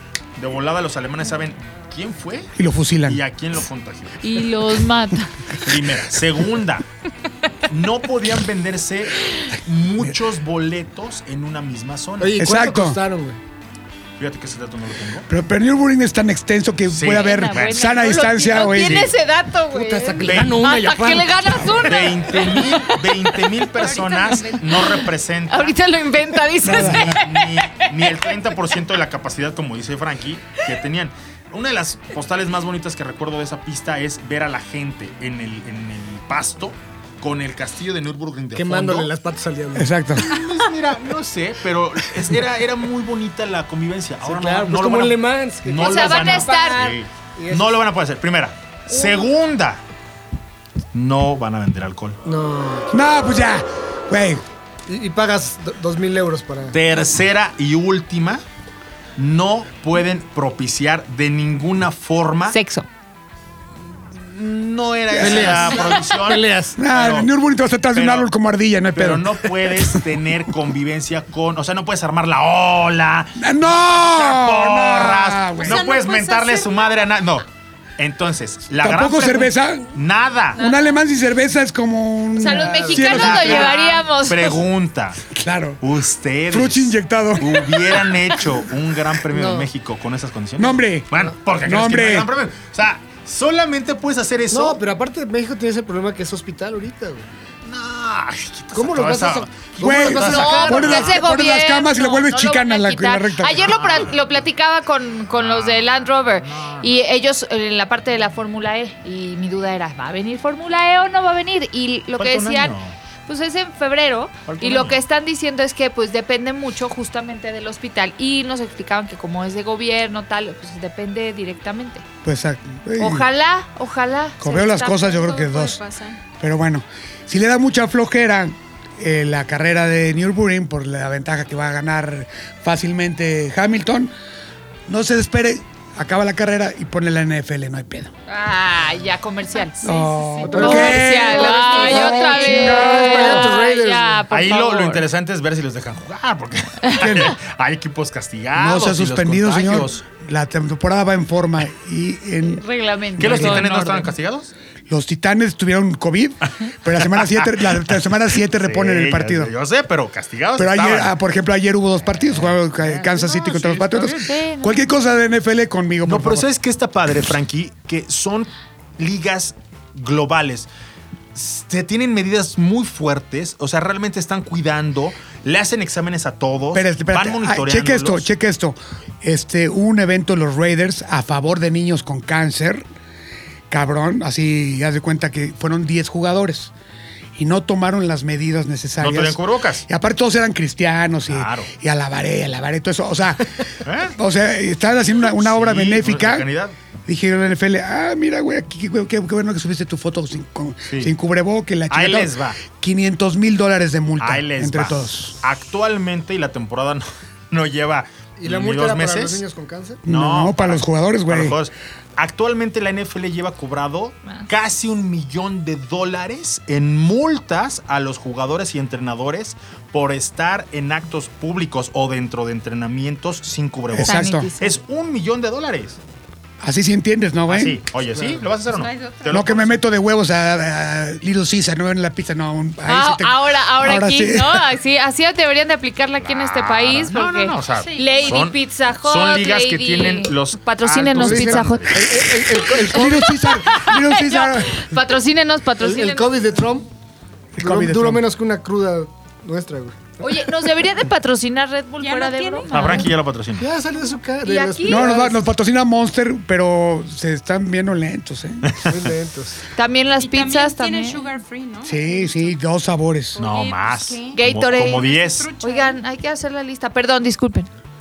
de volada los alemanes saben quién fue Y lo fusilan. y a quién lo contagió. Y los mata. Primera. Segunda, no podían venderse muchos boletos en una misma zona. Oye, ¿y cuánto Exacto. costaron, güey? Fíjate que ese dato no lo tengo. Pero, pero Nürburgring es tan extenso que Sí. puede haber Buena, buena. sana No lo- distancia, no güey. Tiene ese dato, güey. Puta, hasta que le Veinte. gano una y Hasta que le afano. ganas una. 20 mil, 20 mil personas no representan Ahorita lo inventa, dices. ni, ni el 30% de la capacidad, como dice Frankie, que tenían. Una de las postales más bonitas que recuerdo de esa pista es ver a la gente en el, en el pasto con el castillo de Nürburgring de Quemándole fondo. las patas al diablo. Exacto. Pues mira, no sé, pero es- era, era muy bonita la convivencia. Ahora no- claro, no, pues lo como van a- en Le Mans, que- no O sea, lo van a estar- sí. No lo van a poder hacer. Primera. Segunda. No van a vender alcohol. No. No, pues ya. Güey. Y, y pagas do- dos mil euros para. Tercera y última. No pueden propiciar de ninguna forma. Sexo. No era esa la prohibición. Peleas. Nah, Pero- Nürburgring te vas atrás de Ah, un pero- árbol como ardilla, no hay Pero pedo. no puedes tener convivencia con. O sea, no puedes armar la ola. Ah, ¡No! No, porras. güey. no, O sea, no puedes puedes mentarle hacer su madre a nadie. No. Entonces, la gran ¿Tampoco pregunta- cerveza? Nada. Un alemán sin cerveza es como un. O sea, los Ah, mexicanos sí, lo La gran llevaríamos. Pregunta. Claro. ¿Ustedes Fruchi inyectado. hubieran hecho un gran premio No. de México con esas condiciones? No, hombre. Bueno, porque No, crees que hombre. no hay gran premio. O sea, solamente puedes hacer eso. No, pero aparte México tiene ese problema que es hospital ahorita, güey. No, ay, quita ¿Cómo esa lo vas a cabeza. sa- ¿Cómo Güey, los vas a no, sacar? Pones Pues porque las- ese pones las gobierno camas y le vuelves no chicana van a la- la quitar. recta. Ayer lo, pra- lo platicaba con, con los de Land Rover y ellos en la parte de la Fórmula E. Y mi duda era, ¿va a venir Fórmula E o no va a venir? Y lo que Falta un decían... año. Pues es en febrero Falta y un lo año. que están diciendo es que pues depende mucho justamente del hospital y nos explicaban que como es de gobierno tal, pues depende directamente. Pues exacto. Güey. Ojalá, ojalá. Como se veo las destape. cosas, yo creo que Todo puede dos. pasar. Pero bueno, si le da mucha flojera eh, la carrera de Nürburgring por la ventaja que va a ganar fácilmente Hamilton, no se desespere, acaba la carrera y pone la NFL, no hay pedo. Ah, ya comercial. No, ¿Por ¿por qué? Comercial. Ay, No, otra vez. chingados, para tus Ay, Raiders, ya, por Ahí lo, favor. lo interesante es ver si los dejan jugar, porque hay equipos castigados. No se ha y los suspendido, señor. contagios. La temporada va en forma y en Reglamento. ¿Qué los Todo en titanes no estaban orden. castigados? los Titanes tuvieron COVID, pero la semana 7 la, la semana siete reponen Sí, el ya partido. sé, Yo sé, pero castigados. Pero ayer, estaban. ah, por ejemplo, ayer hubo dos partidos, jugaron eh, Kansas City Ah, No, contra sí, los Patriotas. está bien. Sí, no. Cualquier cosa de NFL conmigo, No, por pero favor. ¿sabes qué está padre, Frankie? Que son ligas globales. Se tienen medidas muy fuertes, o sea, realmente están cuidando, le hacen exámenes a todos, Espérate, espérate. van Ah, monitoreando. checa esto, checa esto. Este, hubo un evento de los Raiders a favor de niños con cáncer. Cabrón, así haz de cuenta que fueron 10 jugadores. Y no tomaron las medidas necesarias. No tenían cubrebocas. Y aparte todos eran cristianos y, Claro. ¿Eh? y alabaré, alabaré, todo eso. O sea, o sea estaban haciendo una, una Sí, obra pues, benéfica. la calidad. Dijeron la NFL, ah, mira, güey, aquí, qué, qué- qué bueno que subiste tu foto sin, con- Sí. sin cubreboca. y La Ahí chingada. les va. 500 mil dólares de multa Ahí les entre va. todos. Actualmente, y la temporada no, no lleva ¿Y la ni multa dos era para los meses. niños con cáncer? No, para los jugadores, para los güey. jugadores. Actualmente la NFL lleva cobrado Ah. casi un millón de dólares en multas a los jugadores y entrenadores por estar en actos públicos o dentro de entrenamientos sin cubrebocas. Exacto. Sanitis. Es un millón de dólares. Así sí entiendes, ¿no, güey? Así. Oye, ¿sí? ¿Lo vas a hacer o no? No hay de otra. Te lo No que me juro. meto de huevos a, a Little Caesar, no en la pizza, no. un- ahí Ah, sí te- ahora, ahora, aquí, sí. ¿no? Así, así deberían de aplicarla aquí en este país. No, no, porque no, o sea, Lady son- Pizza Hut. son ligas que Lady- tienen los Patrocínenos altos- Pizza Hut. El, el- el- el Little Caesar, Little Caesar. COVID, el, Patrocínenos, el patrocínenos. COVID de Trump duró, COVID de duró Trump. menos que una cruda nuestra, güey. Oye, nos debería de patrocinar Red Bull ¿Ya fuera no de tiene? broma. La Frankie ya la patrocina. Ya salió de su cara. ¿Y de las aquí? No, nos, va- primeras- nos patrocina Monster, pero se están viendo lentos, ¿eh? Muy lentos. También las Y pizzas también. Tiene sugar free, ¿no? Sí, sí, dos sabores. No, Oye, más. pues, ¿qué? Como- Gatorade. Como 10. Trucha. Oigan, hay que hacer la lista. Perdón, disculpen.